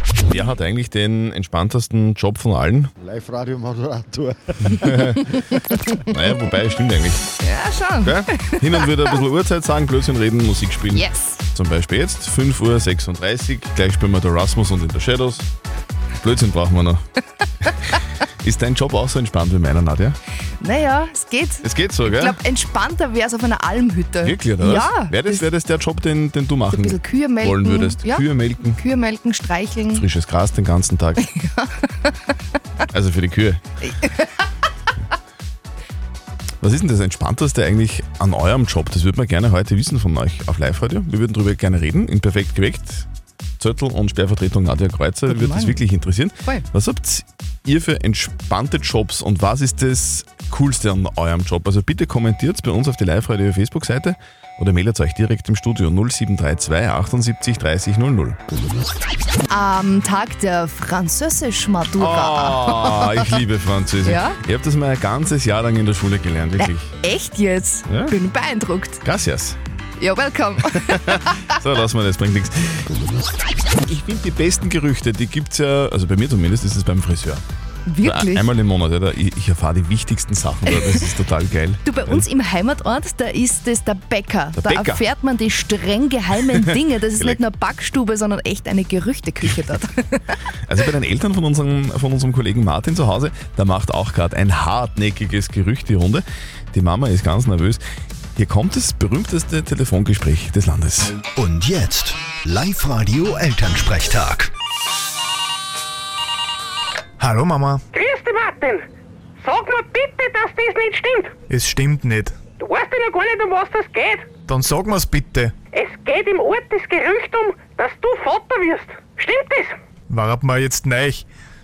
Wer hat eigentlich den entspanntesten Job von allen? Live-Radio-Moderator. Naja, wobei, stimmt eigentlich. Ja, schon. Gell? Hin und wieder ein bisschen Uhrzeit sagen, Blödsinn reden, Musik spielen. Yes. Zum Beispiel jetzt, 5.36 Uhr, gleich spielen wir der Rasmus und in der Shadows. Blödsinn brauchen wir noch. Ist dein Job auch so entspannt wie meiner, Nadja? Naja, es geht. Es geht so, gell? Ich glaube, entspannter wäre es auf einer Almhütte. Wirklich, oder was? Ja. Wäre das, wär das der Job, den, den du machen ein bisschen Kühe melken. wollen würdest? Ja. Kühe melken, Kühe melken, streicheln. frisches Gras den ganzen Tag. Also für die Kühe. Was ist denn das Entspannteste eigentlich an eurem Job? Das würde man gerne heute wissen von euch auf Live-Radio. Wir würden darüber gerne reden, in Perfekt geweckt. Zöttl und Sperrvertretung Nadja Kreuzer würde das Morgen. wirklich interessieren. Voll. Was habt ihr für entspannte Jobs und was ist das Coolste an eurem Job? Also bitte kommentiert bei uns auf die Live-Radio Facebook-Seite oder mailt euch direkt im Studio 0732 78 30 00. Am Tag der Französisch-Matura. Ah, ich liebe Französisch. Ja? Ich habe das mal ein ganzes Jahr lang in der Schule gelernt, wirklich. Echt jetzt? Ja. Bin beeindruckt. Gracias. Ja, welcome. So, lassen wir das, bringt nichts. Ich finde, die besten Gerüchte, die gibt es ja, also bei mir zumindest, ist es beim Friseur. Also Wirklich. Einmal im Monat, oder? Ich, ich erfahre die wichtigsten Sachen, oder? das ist total geil. Du, bei uns im Heimatort, da ist es der Bäcker. Der da Bäcker. erfährt man die streng geheimen Dinge. Das ist nicht Leck. nur Backstube, sondern echt eine Gerüchteküche dort. Also bei den Eltern von unserem, von unserem Kollegen Martin zu Hause, da macht auch gerade ein hartnäckiges Gerücht die Runde. Die Mama ist ganz nervös. Hier kommt das berühmteste Telefongespräch des Landes. Und jetzt Live-Radio Elternsprechtag. Hallo Mama, Grüß dich, Martin. Sag mir bitte, dass das nicht stimmt. es stimmt nicht. Du weißt ja noch gar nicht, um was das geht. Dann sag mir's bitte. Es geht im Ort das Gerücht um, dass du Vater wirst. Stimmt das? Warab mal jetzt neich.